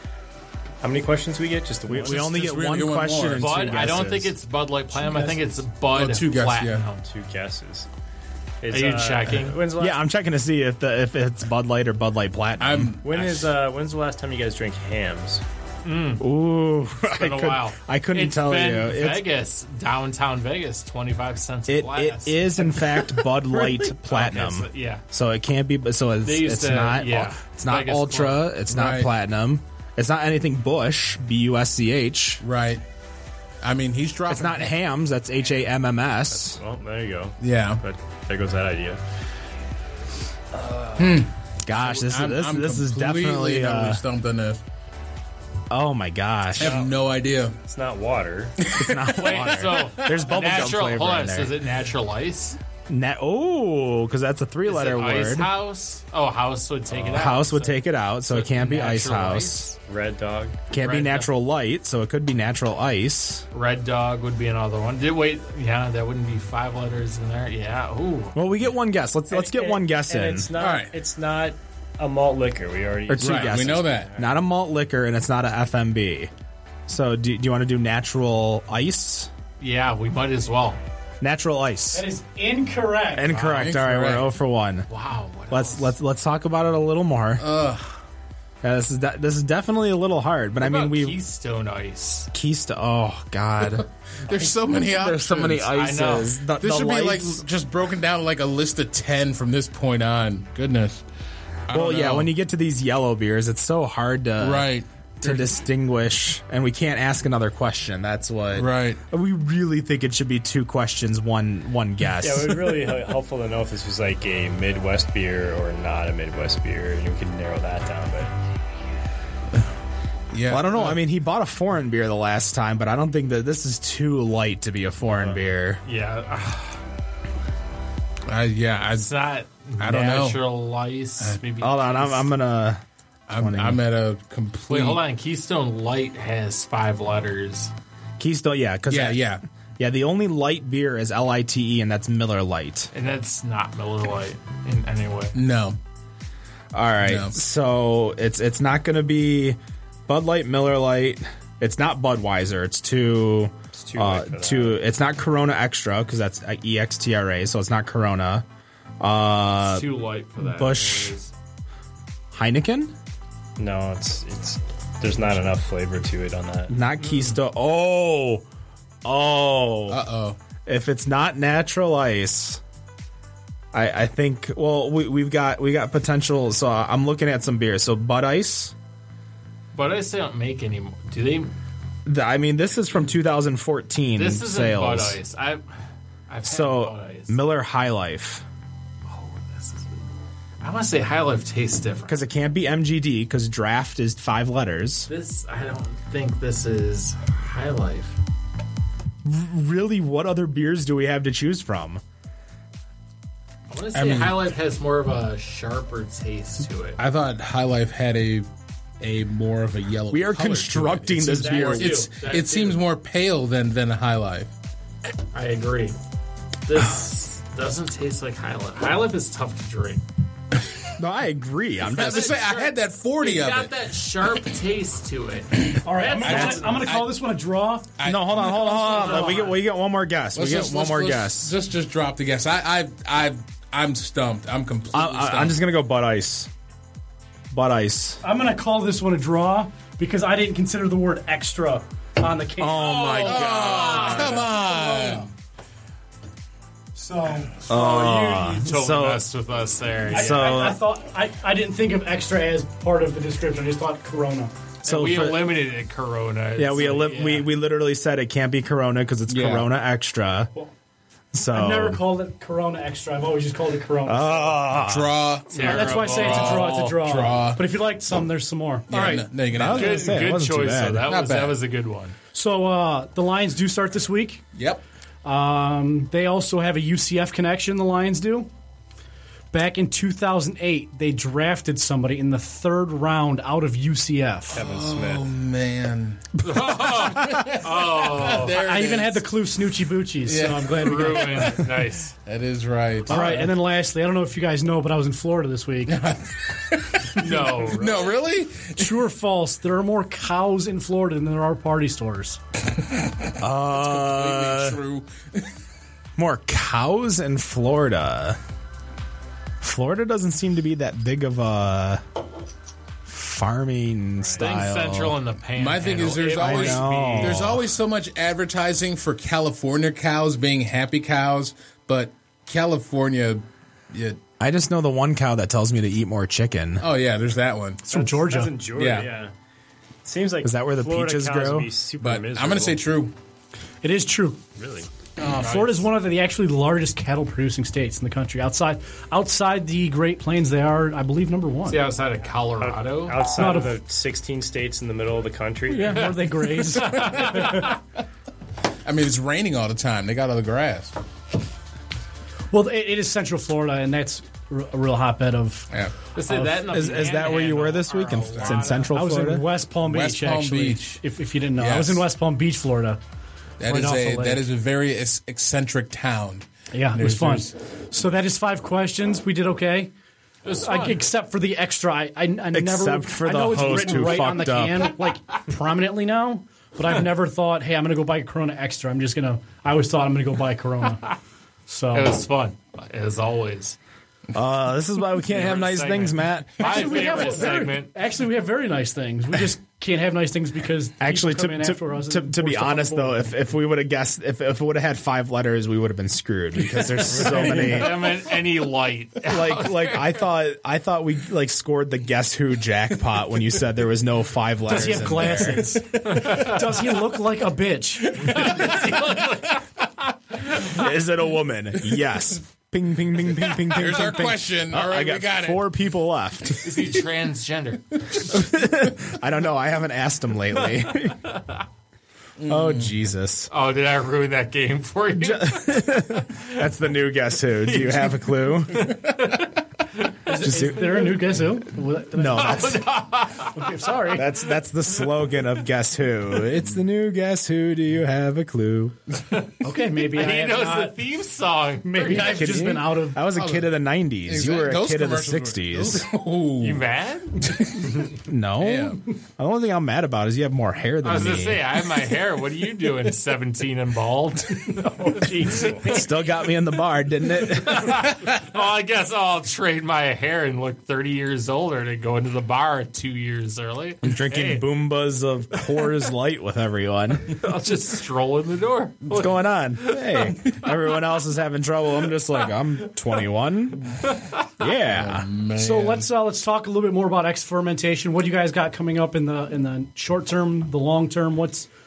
How many questions we get? Just the We, one? we only just get really one get one question. more. And Bud. two I don't guesses. think it's Bud Light Platinum. I think it's Bud Oh, two guesses, Platinum. two guesses. uh, Are you checking? When's the last, Yeah, I'm checking to see if the if it's Bud Light or Bud Light Platinum. I'm when is uh, when's the last time you guys drank hams? Ooh, I Been a couldn't- while. I couldn't It's tell been you. It's- Vegas, downtown Vegas, twenty five cents a it glass. it is in fact Bud Light Platinum. Okay, so- yeah. So it can't be. So it's They used it's to- not. yeah. It's not Vegas Ultra. It's not Right. Platinum. It's not anything Bush. B U S C H. right. I mean, he's dropping. It's not Hams. That's H A M M S. Well, there you go. Yeah. But there goes that idea. Gosh, this is I'm, this, I'm this is completely definitely. totally Uh, stumped on this. oh my gosh. I have no idea. It's not water. It's not Wait, water. so There's bubblegum natural. flavor Hold in on, so there. is it natural ice? Net. Oh, because that's a Is it three-letter ice word. house? Oh, house would take it out. House would so- take it out, so, so it can't be natural ice house. ice. Red dog. Can't be Right. natural light, so it could be natural ice. Red dog would be another one. Did wait? Yeah, that wouldn't be five letters in there. Yeah. Ooh. Well, we get one guess. Let's let's get And- one guess and in, It's not. All right. It's not a malt liquor. We already. or two Right, we guesses. know that. Not a malt liquor, and it's not a FMB. So, do, do you want to do natural ice? Yeah, we might as well. Natural ice. That is incorrect. Incorrect. Wow, All right, we're incorrect. zero for one. Wow. What Let's else? let's let's talk about it a little more. Yeah, this is de- this is definitely a little hard, but I What mean about we Keystone Ice. Keystone. Oh God, There's so many options. there's so many know. ices. The, This the should lights. be like just broken down like a list of ten from this point on. Goodness. I well, don't yeah. know. When you get to these yellow beers, it's so hard to right, to distinguish, and we can't ask another question. That's what right. We really think it should be two questions, one one guess. Yeah, it would be really h- helpful to know if this was like a Midwest beer or not a Midwest beer, and we could narrow that down. But Yeah, Well, I don't know. I mean, he bought a foreign beer the last time, but I don't think that this is too light to be a foreign beer. Yeah, I, yeah. it's I, not. I don't know. Natural ice. Maybe. Uh, Hold on, I'm, I'm gonna. I'm, I'm at a complete. Wait, hold on. Keystone Light has five letters. Keystone, yeah, because Yeah, yeah. yeah. The only light beer is L I T E, and that's Miller Light. And that's not Miller Lite in any way. No, All right, Yeah. so it's it's not gonna be Bud Light, Miller Light. It's not Budweiser. It's too. It's too uh, light for that. too. It's not Corona Extra because that's E X T R A, so it's not Corona. Uh, it's too light for that. Bush. anyways. Heineken, no, it's it's there's not enough flavor to it on that. not Keystone. Oh, oh. uh oh. if it's not natural ice I, I think well we, we've got we got potential so i'm looking at some beers so bud ice But I say don't make anymore. Do they? the, i mean this is from 2014 This isn't Mm, sales Bud Ice. I've, I've had Bud so Ice. miller high life I want to say High Life tastes different. because it can't be mgd because draft is five letters This, I don't think this is High Life. really what other beers do we have to choose from I want to say mean- High Life has more of a sharper taste to it. I thought High Life had a a more of a yellow. We are color to it. constructing It this seems beer. more- It's That it too. seems more pale than than High Life. I agree. This doesn't taste like High Life. High Life is tough to drink. no i agree i'm I was just gonna say I had that forty It's of got it. that sharp taste to it. All right, I'm, I'm That's- gonna- I'm gonna call this one a draw. no hold on hold on hold on we get we get one more guess we Let's get just- one let's- more let's guess Just just drop the guess. I I I I'm stumped. I'm completely. I, I, stumped. i'm just gonna go bud ice bud ice I'm gonna call this one a draw because I didn't consider the word extra on the can. oh my god Come on. So I- Totally So- messed with us there. Yeah. So- I, I thought I, I didn't think of extra as part of the description. I just thought Corona. so we for- eliminated Corona. Yeah, we, It's like, elim- we we literally said it can't be Corona because it's Yeah. Corona Extra. So I've never called it Corona extra. I've always just called it Corona. Oh. Uh, Uh, Draw. terrible. That's why I say it's a draw. It's a draw. Draw. But if you liked some, there's some more. Yeah, All right. no- no, you're gonna have to- gonna Good, say, it good choice. wasn't too Though. bad. That Not was bad. that was a good one. So uh, the Lions do start this week. Yep. Um, they also have a UCF connection. The Lions do. Back in 2008, they drafted somebody in the third round out of UCF. Kevin Smith. Oh, Man. oh, there I it even is. had the clue Snoochie Boochies, so I'm glad we got it. Ruined. nice. That is right. All right, and then lastly, I don't know if you guys know, but I was in Florida this week. No. No, really? True or false, there are more cows in Florida than there are party stores. Uh, True. more cows in Florida. Florida doesn't seem to be that big of a farming Thing style. central in the pan. My thing is there's always might be. there's always so much advertising for California cows being happy cows, but California yeah, I just know the one cow that tells me to eat more chicken. oh yeah, there's that one. It's from Georgia. That's in Georgia. Yeah. Yeah. Seems like Is that where the Florida peaches cows would grow? Be super But miserable. I'm gonna say true. It is true. Really? Uh, Florida is one of the actually largest cattle producing states in the country. Outside outside the Great Plains, they are, I believe, number one. yeah, outside of Colorado. Outside Not of a- the 16 states in the middle of the country. Yeah, where they graze. I mean it's raining all the time. They got all the grass. Well, it, it is Central Florida, and that's r- a real hotbed of. Yeah. Let's say that and the Is, is that where you were this week? In, Panhandle it's in are a lot of- Central I was Florida. in West Palm Beach, West Palm actually. Beach. If, if you didn't know, I was Yes. in West Palm Beach, Florida. That Right is off a the that lake. is a very ec- eccentric town. Yeah, it was fun. There's- So that is five questions. We did okay. I, except for the extra, I, I, I never. Except for I the know it's host written who right on the fucked up. can, like prominently now. But I've never thought, hey, I'm going to go buy a Corona extra. I'm just going to. I always thought I'm going to go buy a Corona. So It was fun, as always. Uh, this is why we can't have nice segment. things, Matt. My Actually, we have favorite very- segment. Actually, we have very nice things. We just can't have nice things because people Actually, come in to, to, after us to, and to pour be stuff on the honest board. though, if, if we would have guessed, if, if it would have had five letters, we would have been screwed because there's so many. I meant any light. Like like I thought I thought we like scored the guess who jackpot when you said there was no five letters. does he have in glasses? does he look like a bitch? there. Is it a woman? Yes. Ping ping ping ping ping. ping Here's ping, our ping. question. Uh, Oh, All right, I got, we got four people left. Is he transgender? I don't know. I haven't asked them lately. oh Jesus! Oh, did I ruin that game for you? That's the new guess who. Do you have a clue? Just- There a new guess who? no, that's Okay, sorry. That's that's the slogan of Guess Who. It's the new Guess Who. Do you have a clue? Okay, maybe I he have knows not- the theme song. Maybe I've just kidding? been out of. I was a kid of the '90s. it. You were a Oh, Those kid of the commercials were- '60s. You mad? No, the only thing I'm mad about is you have more hair than I was me. gonna say I have my hair. What are you doing, seventeen and bald? It still got me in the bar, didn't it? Well, I guess I'll trade my hair and look thirty years older to go into the bar two years early. I'm Drinking boombas of Coors Light with everyone. I'll just stroll in the door. What's going on? Hey, everyone else is having trouble. I'm just like I'm 21. Yeah, So let's uh, let's talk a little bit more about X fermentation. What do you guys got coming up in the in the short term, the long term? What's